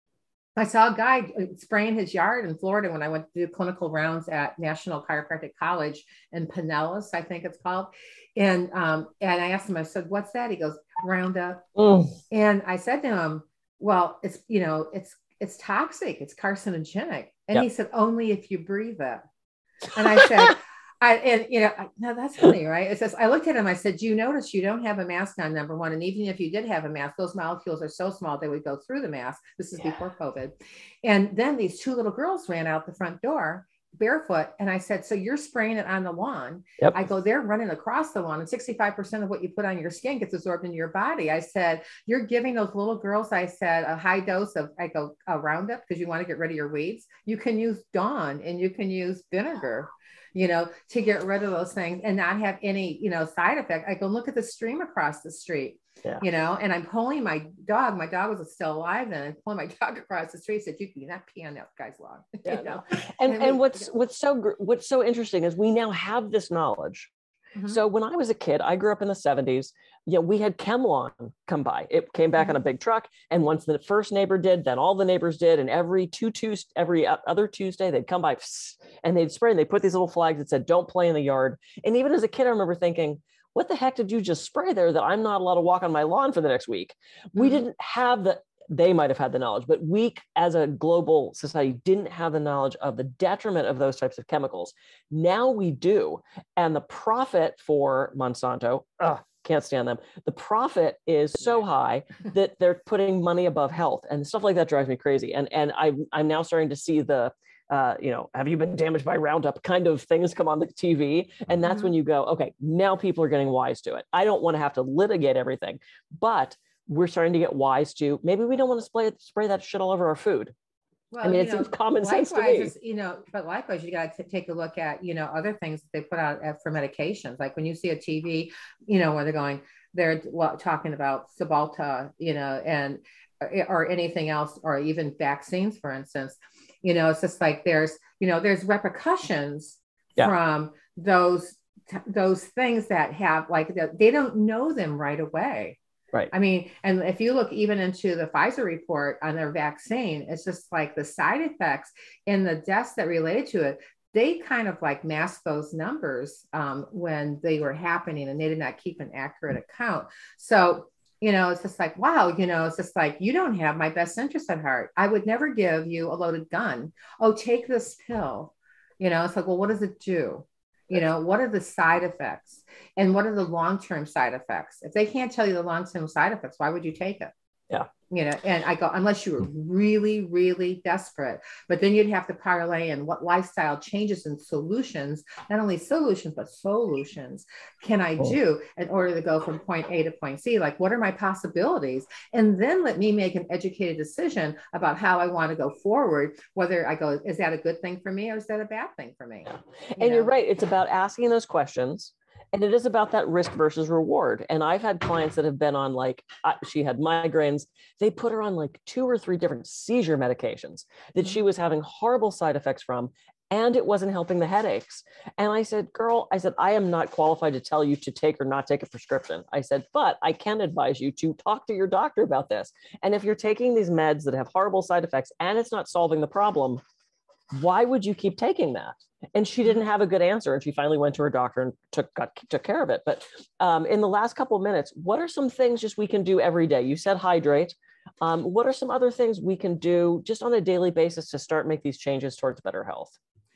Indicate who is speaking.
Speaker 1: I saw a guy spraying his yard in Florida when I went to do clinical rounds at National Chiropractic College in Pinellas, I think it's called. And um, and I asked him, I said, "What's that?" He goes, Roundup.
Speaker 2: Mm.
Speaker 1: And I said to him, Well, it's, you know, it's, it's toxic, it's carcinogenic. And
Speaker 2: Yep.
Speaker 1: he said, Only if you breathe it. And I said, I, and you know, I- no, that's funny, right? It says, I looked at him, I said, Do you notice you don't have a mask on, number one? And even if you did have a mask, those molecules are so small they would go through the mask. This is
Speaker 2: Yeah.
Speaker 1: before COVID. And then these two little girls ran out the front door barefoot. And I said, So you're spraying it on the lawn?
Speaker 2: Yep.
Speaker 1: I go, They're running across the lawn, and 65% of what you put on your skin gets absorbed into your body. I said, You're giving those little girls, I said, a high dose of, I go, a Roundup because you want to get rid of your weeds. You can use Dawn and you can use vinegar you know, to get rid of those things and not have any, you know, side effect. I go look at the stream across the street,
Speaker 2: Yeah.
Speaker 1: you know, and I'm pulling my dog. My dog was still alive then. I'm pulling my dog across the street. Said, "You can not pee on that guy's lawn."
Speaker 2: Yeah,
Speaker 1: you know,
Speaker 2: and
Speaker 1: And
Speaker 2: and
Speaker 1: we-
Speaker 2: what's what's so gr- what's so interesting is we now have this knowledge
Speaker 1: Mhm.
Speaker 2: so when i was a kid i grew up in the 70s yeah we had ChemLawn come by it came back on a big truck and once the first neighbor did then all the neighbors did and every two Tues every other tuesday they'd come by and they'd spray and they put these little flags that said don't play in the yard and even as a kid i remember thinking what the heck did you just spray there that i'm not allowed to walk on my lawn for the next week we
Speaker 1: Mhm.
Speaker 2: didn't have the they might have had the knowledge, but we as a global society didn't have the knowledge of the detriment of those types of chemicals. Now we do. And the profit for Monsanto, ugh, can't stand them. The profit is so high that they're putting money above health and stuff like that drives me crazy. And and I I'm now starting to see the uh, you know, have you been damaged by Roundup kind of things come on the TV. And that's
Speaker 1: Mhm.
Speaker 2: when you go, okay, now people are getting wise to it. I don't want to have to litigate everything, but we're starting to get wise to maybe we don't want to spray spray that shit all over our food.
Speaker 1: Well,
Speaker 2: I mean, it
Speaker 1: know,
Speaker 2: seems common sense to me.
Speaker 1: it's, you know, but likewise, you got to take a look at, you know, other things that they put out uh, for medications. Like when you see a TV, you know, where they're going, they're talking about Cymbalta, you know, and uh, or anything else, or even vaccines, for instance. You know, it's just like there's, you know, there's repercussions
Speaker 2: Yeah.
Speaker 1: from those those things that have like they don't know them right away.
Speaker 2: Right.
Speaker 1: I mean, and if you look even into the Pfizer report on their vaccine, it's just like the side effects and the deaths that related to it. They kind of like masked those numbers um, when they were happening, and they did not keep an accurate account. So, you know, it's just like, wow, you know, it's just like you don't have my best interest at heart. I would never give you a loaded gun. Oh, take this pill. You know, it's like, well, what does it do? You know, what are the side effects? and what are the long-term side effects if they can't tell you the long-term side effects why would you take it
Speaker 2: Yeah.
Speaker 1: You know and i go unless you were mm. really really desperate. But then you'd have to parlay in what lifestyle changes and solutions not only solutions but solutions can i
Speaker 2: Oh.
Speaker 1: do in order to go from point a to point c? Like what are my possibilities? And then let me make an educated decision about how i want to go forward whether i go is that a good thing for me or is that a bad thing for me?
Speaker 2: Yeah.
Speaker 1: You
Speaker 2: and you're right it's about asking those questions and it is about that risk versus reward. And i've had clients that have been on like she had migraines. They put her on like two or three different seizure medications that she mm-hmm. was having horrible side effects from and it wasn't helping the headaches. And i said girl i said i am not qualified to tell you to take or not take a prescription. I said but i can advise you to talk to your doctor about this. And if you're taking these meds that have horrible side effects and it's not solving the problem why would you keep taking that and she didn't have a good answer and she finally went to her doctor and took got, took care of it. But um, in the last couple of minutes what are some things just we can do every day? You said hydrate. Um, what are some other things we can do just on a daily basis to start make these changes towards better health?